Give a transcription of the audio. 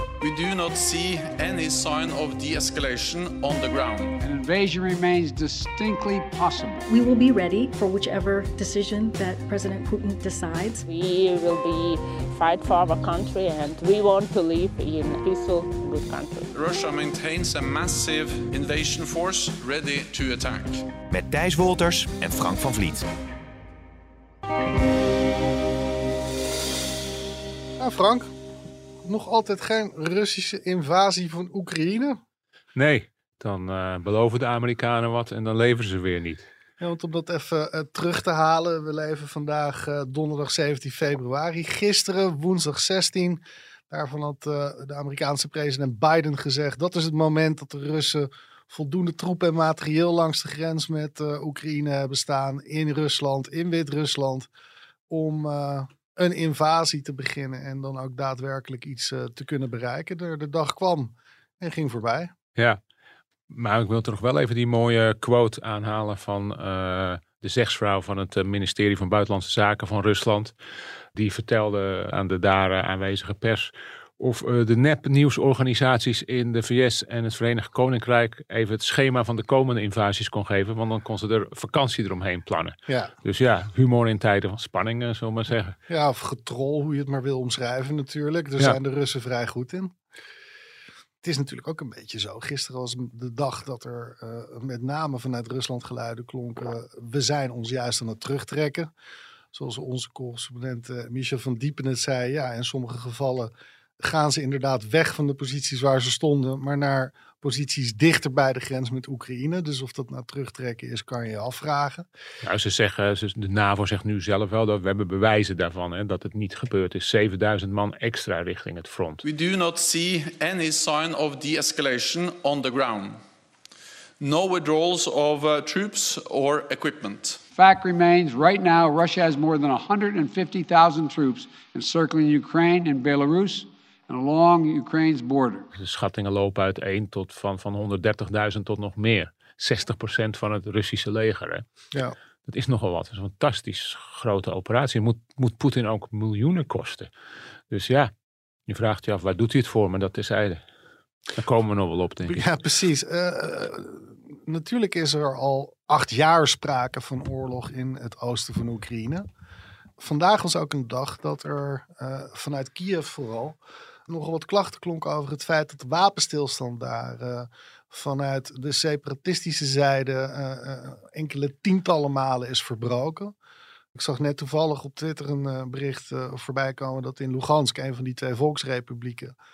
We do not see any sign of de-escalation on the ground. An invasion remains distinctly possible. We will be ready for whichever decision that President Putin decides. We will be fight for our country and we want to live in a peaceful, good country. Russia maintains a massive invasion force ready to attack. Met Thijs Wolters en Frank van Vliet. Nou Frank, nog altijd geen Russische invasie van Oekraïne? Nee, dan uh, beloven de Amerikanen wat en dan leveren ze weer niet. Ja, want om dat even uh, terug te halen, we leven vandaag uh, donderdag 17 februari. Gisteren, woensdag 16, daarvan had de Amerikaanse president Biden gezegd... dat is het moment dat de Russen voldoende troepen en materieel langs de grens met Oekraïne hebben staan... in Rusland, in Wit-Rusland, om een invasie te beginnen en dan ook daadwerkelijk iets uh, te kunnen bereiken. De, de, dag kwam en ging voorbij. Ja, maar ik wil toch wel even die mooie quote aanhalen van uh, de zegsvrouw van het eh, ministerie van Buitenlandse Zaken van Rusland. Die vertelde aan de daar aanwezige pers of uh, de nepnieuwsorganisaties in de VS en het Verenigd Koninkrijk even het schema van de komende invasies kon geven. Want dan kon ze er vakantie eromheen plannen. Ja. Dus ja, humor in tijden van spanning, uh, zullen we maar zeggen. Ja, of getrol, hoe je het maar wil omschrijven natuurlijk. Daar ja. zijn de Russen vrij goed in. Het is natuurlijk ook een beetje zo. Gisteren was de dag dat er uh, met name vanuit Rusland geluiden klonken. we zijn ons juist aan het terugtrekken. Zoals onze correspondent Michel van Diepen het zei. Ja, in sommige gevallen gaan ze inderdaad weg van de posities waar ze stonden, maar naar posities dichter bij de grens met Oekraïne. Dus of dat nou terugtrekken is, kan je je afvragen. Nou, ze zeggen, de NAVO zegt nu zelf wel dat we hebben bewijzen daarvan, hè, dat het niet gebeurd is. 7000 man extra richting het front. We do not see any sign of de-escalation on the ground. No withdrawals of uh, troops or equipment. Fact remains, right now Russia has more than 150,000 troops encircling Ukraine and Belarus and along Ukraine's border. De schattingen lopen uiteen tot van, van 130.000 tot nog meer. 60% van het Russische leger. Hè? Ja. Dat is nogal wat. Dat is een fantastisch grote operatie. Moet, moet Poetin ook miljoenen kosten. Dus ja, je vraagt je af, waar doet hij het voor? Maar dat is zijde. Daar komen we nog wel op, denk ik. Ja, precies. Uh, natuurlijk is er al acht jaar sprake van oorlog in het oosten van Oekraïne. Vandaag was ook een dag dat er uh, vanuit Kiev vooral nogal wat klachten klonken over het feit dat de wapenstilstand daar uh, vanuit de separatistische zijde uh, enkele tientallen malen is verbroken. Ik zag net toevallig op Twitter een bericht voorbij komen dat in Lugansk, een van die twee volksrepublieken,